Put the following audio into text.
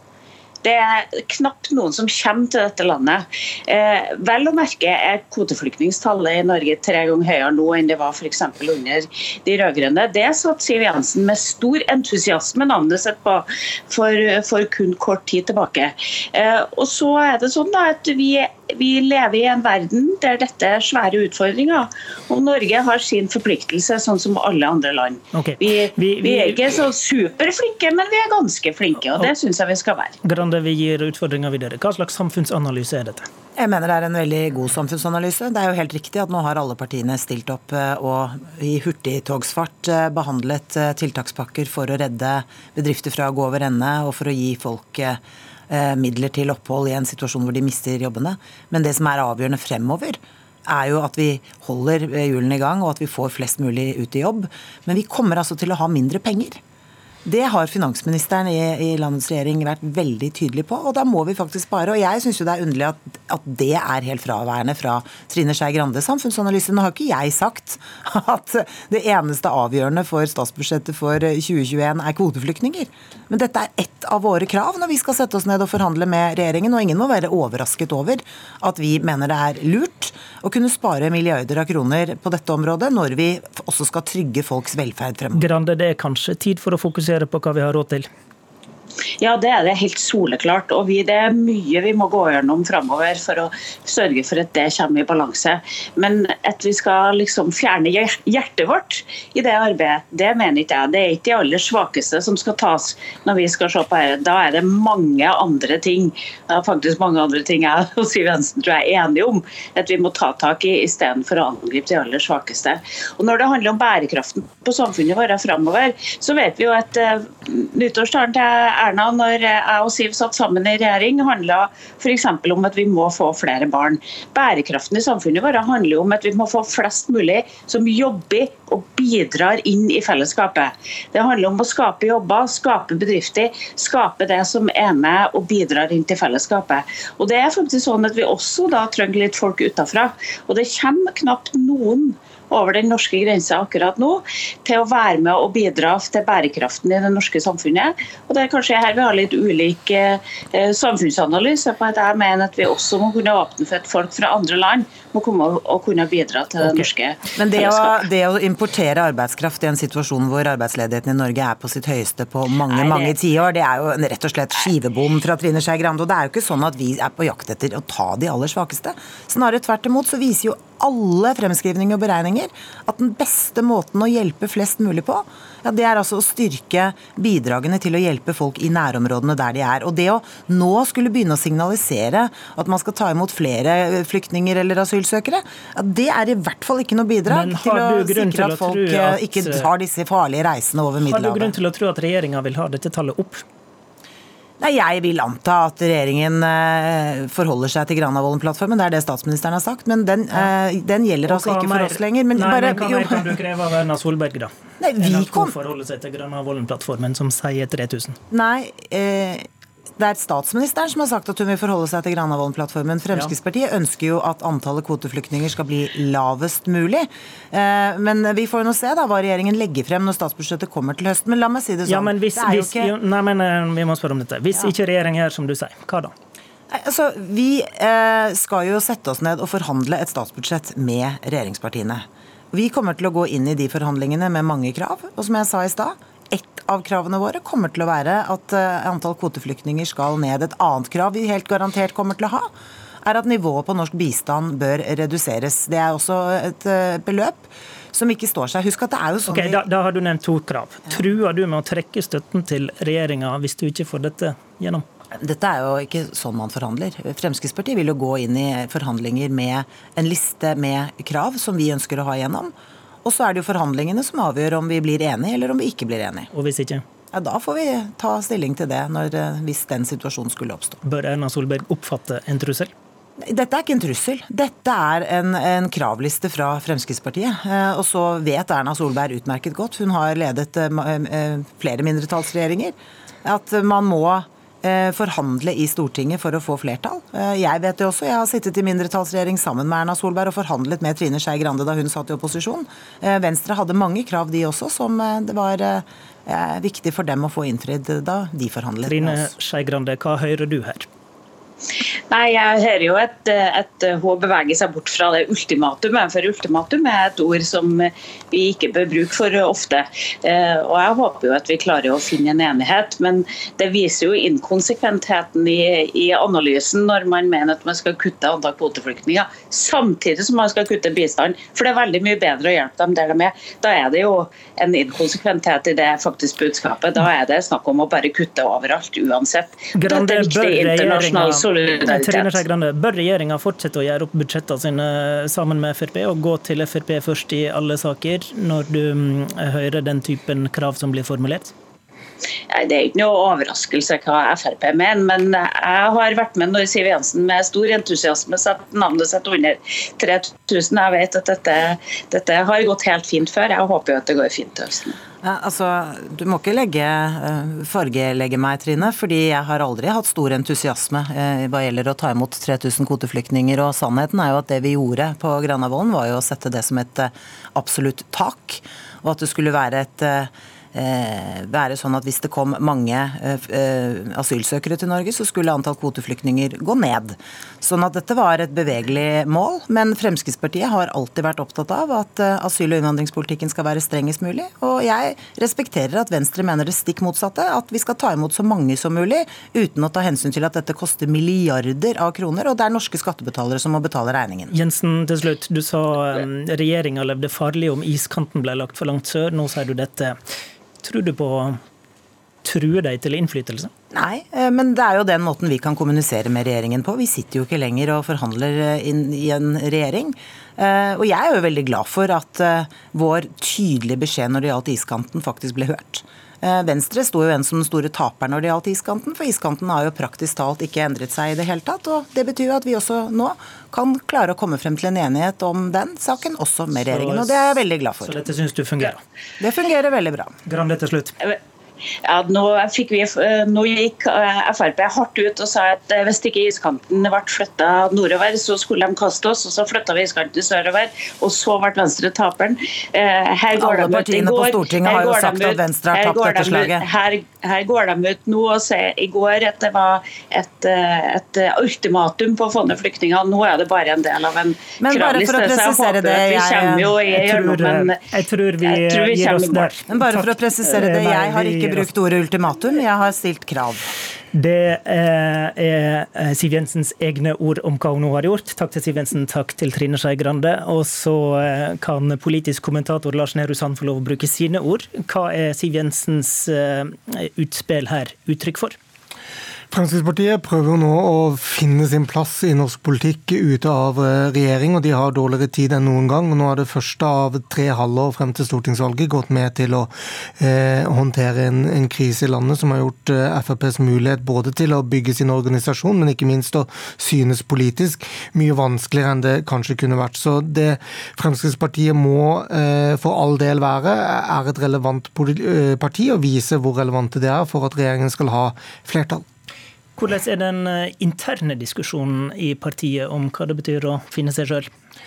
Det er knapt noen som kommer til dette landet. Eh, vel å merke er kvoteflyktningstallet i Norge tre ganger høyere nå enn det var f.eks. under de rød-grønne. Det satt Siv Jensen med stor entusiasme navnet sitt på for, for, kun kort tid tilbake. Eh, og så er det sånn at vi vi lever i en verden der dette er svære utfordringer. Og Norge har sin forpliktelse, sånn som alle andre land. Okay. Vi, vi, vi, er ikke så superflinke, men vi er ganske flinke, og det syns jeg vi skal være. Grande, vi gir utfordringer videre. Hva slags samfunnsanalyse er dette? Jeg mener det er en veldig god samfunnsanalyse. Det er jo helt riktig at nå har alle partiene stilt opp eh, og i hurtigtogsfart eh, behandlet eh, tiltakspakker for å redde bedrifter fra å gå over ende og for å gi folk midler til opphold i en situasjon hvor de mister jobbene. Men det som er avgjørende fremover, er jo at vi holder hjulene i gang, og at vi får flest mulig ut i jobb. Men vi kommer altså til å ha mindre penger. Det har finansministeren i, i, landets regjering vært veldig tydelig på, og da må vi faktisk spare. Og jeg syns jo det er underlig at, at, det er helt fraværende fra Trine Skei Grande samfunnsanalyse. Nå har ikke jeg sagt at det eneste avgjørende for statsbudsjettet for 2021 er kvoteflyktninger. Men dette er ett av våre krav når vi skal sette oss ned og forhandle med regjeringen, og ingen må være overrasket over at vi mener det er lurt å kunne spare milliarder av kroner på dette området, når vi også skal trygge folks velferd fremover. Grande, det er kanskje tid for å fokusere fokusere på hva vi har råd til? Ja, det er det helt soleklart. Og vi, det er mye vi må gå gjennom framover for å sørge for at det kommer i balanse. Men at vi skal liksom fjerne hjertet vårt i det arbeidet, det mener ikke jeg. Det er ikke de aller svakeste som skal tas når vi skal se på dette. Da er det mange andre ting. Det er faktisk mange andre ting jeg og Siv Jensen tror jeg er enige om at vi må ta tak i istedenfor å angripe de aller svakeste. Og Når det handler om bærekraften på samfunnet vårt framover, så vet vi jo at uh, nyttårstalen til Erna når jeg og Siv satt sammen i regjering, handla f.eks. om at vi må få flere barn. Bærekraften i samfunnet vårt handler om at vi må få flest mulig som jobber og bidrar inn i fellesskapet. Det handler om å skape jobber, skape bedrifter, skape det som er med og bidrar inn til fellesskapet. Og det er faktisk sånn at Vi også da trenger litt folk utenfra. Og det kommer knapt noen over den norske grensa akkurat nå, til å være med og bidra til bærekraften i det norske samfunnet. Og Det er kanskje her vi har litt ulik eh, samfunnsanalyse. på at Jeg mener at vi også må kunne åpne for at folk fra andre land må komme og kunne bidra til det okay. norske Men det å, det å, importere arbeidskraft i en situasjon hvor arbeidsledigheten i Norge er på sitt høyeste på mange Nei, mange tiår, det er jo en, rett og slett skivebom fra Trine Skei Grande. Og det er jo ikke sånn at vi er på jakt etter å ta de aller svakeste. Snarere tvert imot så viser jo alle fremskrivninger og beregninger at den beste måten å hjelpe flest mulig på, ja, det er altså å styrke bidragene til å hjelpe folk i nærområdene der de er. Og det å nå skulle begynne å signalisere at man skal ta imot flere flyktninger eller asylsøkere, ja, det er i hvert fall ikke noe bidrag til å sikre at folk eh, at... ikke tar disse farlige reisene over Middelhavet. Har du grunn til å tro at regjeringa vil ha dette tallet opp? Nei, Jeg vil anta at regjeringen eh, forholder seg til Granavolden-plattformen. Det er det statsministeren har sagt. Men den, ja. Eh, den gjelder altså ikke for oss lenger. Men nei, bare, men hva mer kan du kreve av Erna Solberg, da? Nei, vi kom... forholder seg til Granavolden-plattformen, som sier 3000? Nei, eh, det er statsministeren som har sagt at hun vil forholde seg til Granavolden-plattformen. Fremskrittspartiet ønsker jo at antallet kvoteflyktninger skal bli lavest mulig. Eh, men vi får jo nå se da hva regjeringen legger frem når statsbudsjettet kommer til høsten. Men la meg si det sånn. Ja, men hvis, hvis, ikke... nei, men eh, vi må spørre om dette. Hvis ja. ikke regjeringen gjør som du sier, hva da? Altså, Vi eh, skal jo sette oss ned og forhandle et statsbudsjett med regjeringspartiene. Vi kommer til å gå inn i de forhandlingene med mange krav. Og som jeg sa i stad, av kravene våre kommer til å være at eh, antall kvoteflyktninger skal ned. Et annet krav vi helt garantert kommer til å ha, er at nivået på norsk bistand bør reduseres. Det er også et eh, beløp som ikke står seg. Husk at det er jo sånn okay, da, da, har du nevnt to krav. Ja. Truer du med å trekke støtten til regjeringa hvis du ikke får dette gjennom? Dette er jo ikke sånn man forhandler. Fremskrittspartiet vil jo gå inn i forhandlinger med en liste med krav som vi ønsker å ha igjennom. Og så er det jo forhandlingene som avgjør om vi blir enige eller om vi ikke blir enige. Og hvis ikke? Ja, Da får vi ta stilling til det når, eh, hvis den situasjonen skulle oppstå. Bør Erna Solberg oppfatte en trussel? Dette er ikke en trussel. Dette er en, en kravliste fra Fremskrittspartiet. Eh, og så vet Erna Solberg utmerket godt, hun har ledet eh, flere mindretallsregjeringer, at man må forhandle i Stortinget for å få flertall. Eh, jeg vet det også. Jeg har sittet i mindretallsregjering sammen med Erna Solberg og forhandlet med Trine Skei Grande da hun satt i opposisjon. Eh, Venstre hadde mange krav, de også, som det var viktig for dem å få innfridd da de forhandlet Trine med oss. Trine Skei Grande, hva hører du her? Nei, Jeg hører jo at, at hun beveger seg bort fra det ultimatumet. For ultimatum er et ord som vi ikke bør bruke for ofte. Eh, og Jeg håper jo at vi klarer å finne en enighet, men det viser jo inkonsekventheten i, i analysen når man mener at man skal kutte antall kvoteflyktninger, samtidig som man skal kutte bistand. For det er veldig mye bedre å hjelpe dem der de er. Da er det jo en inkonsekventhet i det faktisk budskapet. Da er det snakk om å bare kutte overalt, uansett. Grande, Dette er viktig internasjonal solidaritet. Bør regjeringa fortsette å gjøre opp budsjettene sine sammen med Frp, og gå til Frp først i alle saker, når du mm, hører den typen krav som blir formulert? Det er ikke noe overraskelse hva Frp mener, men jeg har vært med når Siv Jensen med stor entusiasme satte navnet sitt under 3000. Jeg vet at dette, dette har gått helt fint før. Jeg håper jo at det går fint til høsten. Ja, altså, Du må ikke legge, uh, fargelegge meg, Trine, fordi jeg har aldri hatt stor entusiasme uh, hva gjelder å ta imot 3000 kvoteflyktninger. og Sannheten er jo at det vi gjorde på Granavolden, var jo å sette det som et uh, absolutt tak. Og at det skulle være et Eh, være sånn at hvis det kom mange eh, asylsøkere til Norge, så skulle antall kvoteflyktninger gå ned. Sånn at dette var et bevegelig mål. Men Fremskrittspartiet har alltid vært opptatt av at eh, asyl- og innvandringspolitikken skal være strengest mulig. Og jeg respekterer at Venstre mener det stikk motsatte, at vi skal ta imot så mange som mulig uten å ta hensyn til at dette koster milliarder av kroner, og det er norske skattebetalere som må betale regningen. Jensen, til slutt. Du sa regjeringa levde farlig om iskanten ble lagt for langt sør. Nå sier du dette. Tror du på å true deg til innflytelse? Nei, eh, men det er jo den måten vi kan kommunisere med regjeringen på. Vi sitter jo ikke lenger og forhandler eh, inn i en regjering. Eh, og jeg er jo veldig glad for at vår tydelige beskjed når det gjaldt iskanten, faktisk ble hørt. Venstre sto jo igjen som den store taperen når det gjaldt iskanten, for iskanten har jo praktisk talt ikke endret seg i det hele tatt. og Det betyr jo at vi også nå kan klare å komme frem til en enighet om den saken, også med regjeringen. Og det er jeg veldig glad for. Så dette syns du fungerer? Det fungerer veldig bra. Grande til slutt. Ja, nå, vi, eh, nå, gikk eh, Frp hardt ut og sa at eh, hvis ikke iskanten ble flytta nordover, så skulle de kaste oss. og Så flytta vi iskanten sørover, og så ble Venstre taperen. Her går Alle partiene på Stortinget har jo sagt at Venstre har tapt dette slaget. Her, her, går de ut nå og sier i går at det var et, et ultimatum på å få ned flyktninger. Nå er det bare en del av en Men bare for jeg håper det, jeg, i gjennom Jeg tror vi, jeg tror vi gir oss der. Men bare for å presisere det, jeg har ikke ikke brukt ordet ultimatum, jeg har stilt krav. Det er eh, Siv Jensens egne ord om hva hun nå har gjort. Takk til Siv Jensen, takk til Trine Skei Grande. Og så eh, kan politisk kommentator Lars Nehru Sand få lov å bruke sine ord. Hva er Siv Jensens eh, utspill her uttrykk for? Fremskrittspartiet prøver nå å finne sin plass i norsk politikk ute av eh, regjering, og de har dårligere tid enn noen gang. Nå er det første av tre halvår frem til stortingsvalget gått med til å eh, håndtere en, en, krise i landet som har gjort eh, FrPs mulighet både til å bygge sin organisasjon, men ikke minst å synes politisk mye vanskeligere enn det kanskje kunne vært. Så det Fremskrittspartiet må eh, for all del være, er et relevant eh, parti, og vise hvor relevante det er for at regjeringen skal ha flertall. Hvordan er den eh, interne diskusjonen i partiet om hva det betyr å finne seg sjøl?